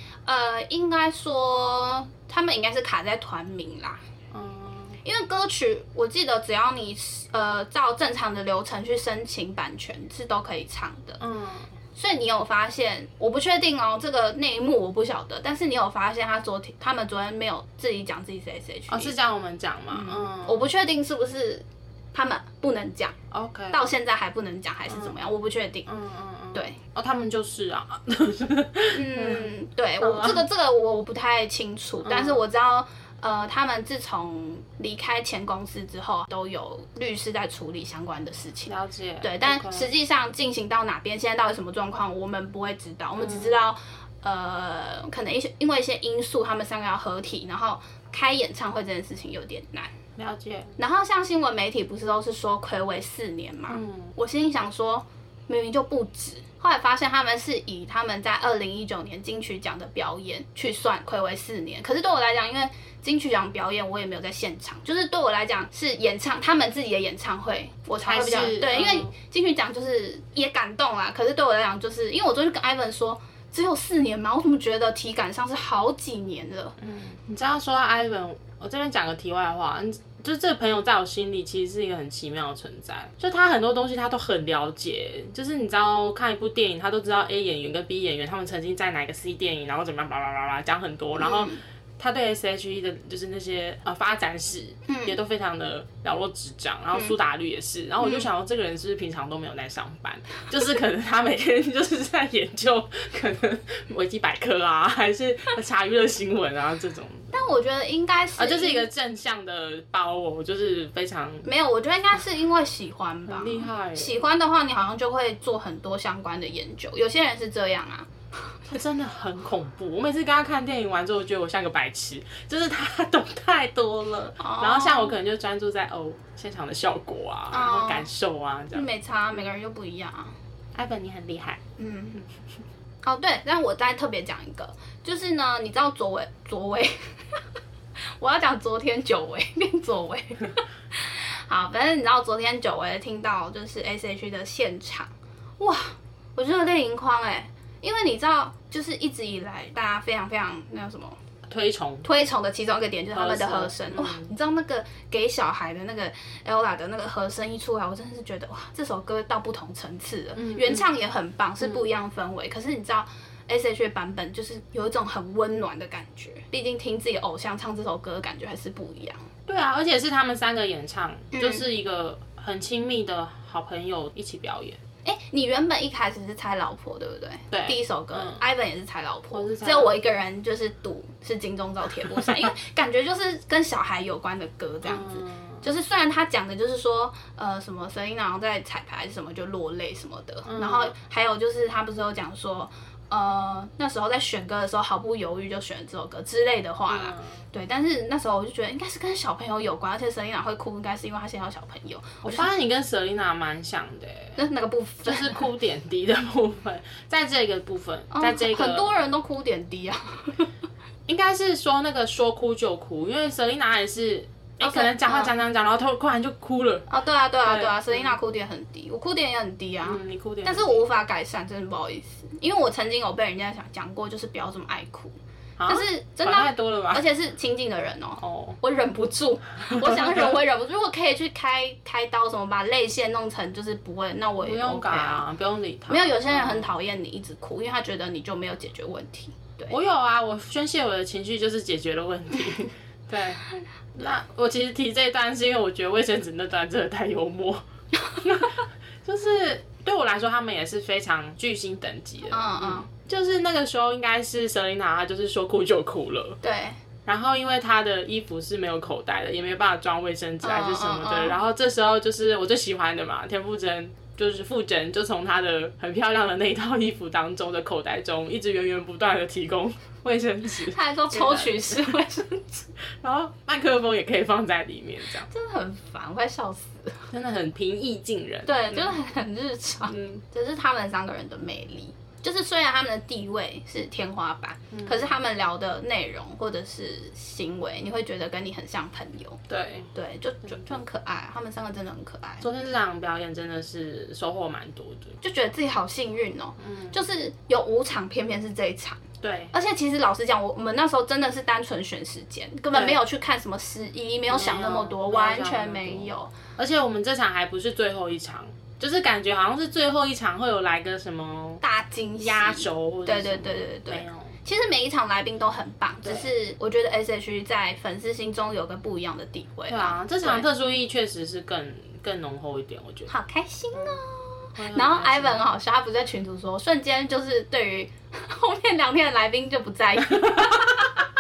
呃，应该说他们应该是卡在团名啦，嗯因为歌曲我记得只要你呃照正常的流程去申请版权是都可以唱的。嗯，所以你有发现，我不确定哦，这个内幕我不晓得，但是你有发现他昨天他们昨天没有自己讲自己是 S H 哦，是这样我们讲嘛？嗯我不确定是不是他们不能讲。 ，OK，到现在还不能讲还是怎么样，我不确定。嗯嗯嗯，对，哦，他们就是啊， 嗯，对好我啊这个这个我不太清楚，但是我知道，呃，他们自从离开前公司之后，都有律师在处理相关的事情。了解，对，但 OK 实际上进行到哪边，现在到底什么状况，我们不会知道，我们只知道，呃，可能一些因为一些因素，他们三个要合体，然后开演唱会这件事情有点难。了解，然后像新闻媒体不是都是说暌违四年嘛？嗯我心里想说，明明就不止。后来发现他们是以他们在二零一九年金曲奖的表演去算暌违四年，可是对我来讲，因为金曲奖表演我也没有在现场，就是对我来讲是演唱他们自己的演唱会，我才会比较还是对，嗯因为金曲奖就是也感动啦，可是对我来讲，就是因为我昨天跟 Ivan 说。只有四年嘛，我怎么觉得体感上是好几年了？你知道说到 Ivan，我这边讲个题外话，嗯就这个朋友在我心里其实是一个很奇妙的存在，就他很多东西他都很了解，就是你知道看一部电影，他都知道 A 演员跟 B 演员他们曾经在哪个 C 电影，然后怎么样，叭叭叭叭讲很多，然后他对 S H E 的就是那些呃发展史也都非常的了若指掌，然后苏打绿也是，然后我就想说这个人是不是平常都没有在上班，就是可能他每天就是在研究可能维基百科啊，还是查娱乐新闻啊这种。但我觉得应该是啊，就是一个正向的包哦，就是非常没有，我觉得应该是因为喜欢吧。很厉害耶喜欢的话，你好像就会做很多相关的研究。有些人是这样啊，他真的很恐怖。我每次跟他看电影完之后，我觉得我像个白痴，就是他 懂太多了。哦然后像我可能就专注在哦现场的效果啊，然哦后感受啊这样。没差，每个人就不一样啊。艾本你很厉害， 嗯，哦对，但我再特别讲一个，就是呢，你知道左尾左尾， 我要讲昨天久违变左 尾。好，反正你知道昨天久违听到就是 S H 的现场，哇，我欸热泪盈眶哎、因为你知道，就是一直以来大家非常非常那叫什么推崇，推崇的其中一个点就是他们的和声，和声哇！你知道那个给小孩的那个 ella 的那个和声一出来，我真的是觉得哇，这首歌到不同层次了。嗯原唱也很棒，是不一样的氛围。可是你知道 S H 版本就是有一种很温暖的感觉，毕竟听自己的偶像唱这首歌，感觉还是不一样。对啊，而且是他们三个演唱，嗯就是一个很亲密的好朋友一起表演。哎，你原本一开始是猜老婆，对不对？对第一首歌、嗯 i v a n 也是猜老婆，我是猜只有我一个人就是赌是金钟罩铁布衫，因为感觉就是跟小孩有关的歌这样子。嗯，就是虽然他讲的就是说，呃，什么 Selina 好像在彩排还是什么就落泪什么的，嗯然后还有就是他不是有讲说，呃，那时候在选歌的时候毫不犹豫就选了这首歌之类的话啦。嗯对，但是那时候我就觉得应该是跟小朋友有关，而且 Selina 会哭，应该是因为她现在有小朋友。我我就发现你跟 Selina 蛮像的欸，那那个部分，就是 哭点 低的部分，在这个部分，在这个哦很多人都哭点低啊。应该是说那个说哭就哭，因为 Selina 也是，哎、哦可能讲话嗯讲讲讲，然后突突然就哭了。哦，对啊，对啊，对嗯对啊，Selina 哭点很低，我哭点也很低啊。嗯，你哭点很但低。是我无法改善，真的不好意思，因为我曾经有被人家讲讲过，就是不要这么爱哭，啊但是真的管啊太多了吧而？且是亲近的人哦、哦，我忍不 住，我想忍我也忍不住。如果可以去开开刀什么，把泪腺弄成就是不会，那我不也用改 OK 啊。啊，不用理他。没有，有些人很讨厌你一直哭，因为他觉得你就没有解决问题。对，我有啊，我宣泄我的情绪就是解决了问 题。对，那我其实提这一段是因为我觉得卫生纸那段真的太幽 默，就是对我来说他们也是非常巨星等级的。嗯嗯，就是那个时候应该是 Selina 她就是说哭就哭了，对，然后因为她的衣服是没有口袋的，也没办法装卫生纸还是什么的。嗯嗯嗯然后这时候就是我最喜欢的嘛，田馥甄。就是傅征就从她的很漂亮的那一套衣服当中的口袋中，一直源源不断的提供卫生纸。他还说抽取式卫生纸，然后麦克风也可以放在里面，这样真的很烦，我快笑死了。真的很平易近人。对， 就是很日常。嗯，这是他们三个人的魅力。就是虽然他们的地位是天花板，可是他们聊的内容或者是行为，你会觉得跟你很像朋友。对。嗯对，就就就很可爱啊，他们三个真的很可爱，昨天这场表演真的是收获蛮多的。就觉得自己好幸运哦。就是有五场，偏偏是这一场。嗯对，而且其实老实讲，我我们那时候真的是单纯选时间，根本对没有去看什么十一，没有想那么多，没有完没有想全那么多没有。而且我们这场还不是最后一场，就是感觉好像是最后一场会有来个什么大惊喜压轴或者对对什么对对对没有。其实每一场来宾都很棒，只是我觉得 S H 在粉丝心中有个不一样的地位。对啊，这场对特殊意义确实是更更浓厚一点，我觉得。好开心哦。然然后 Ivan 很好笑，他不是在群组说，瞬间就是对于 后面两天的来宾就不在意。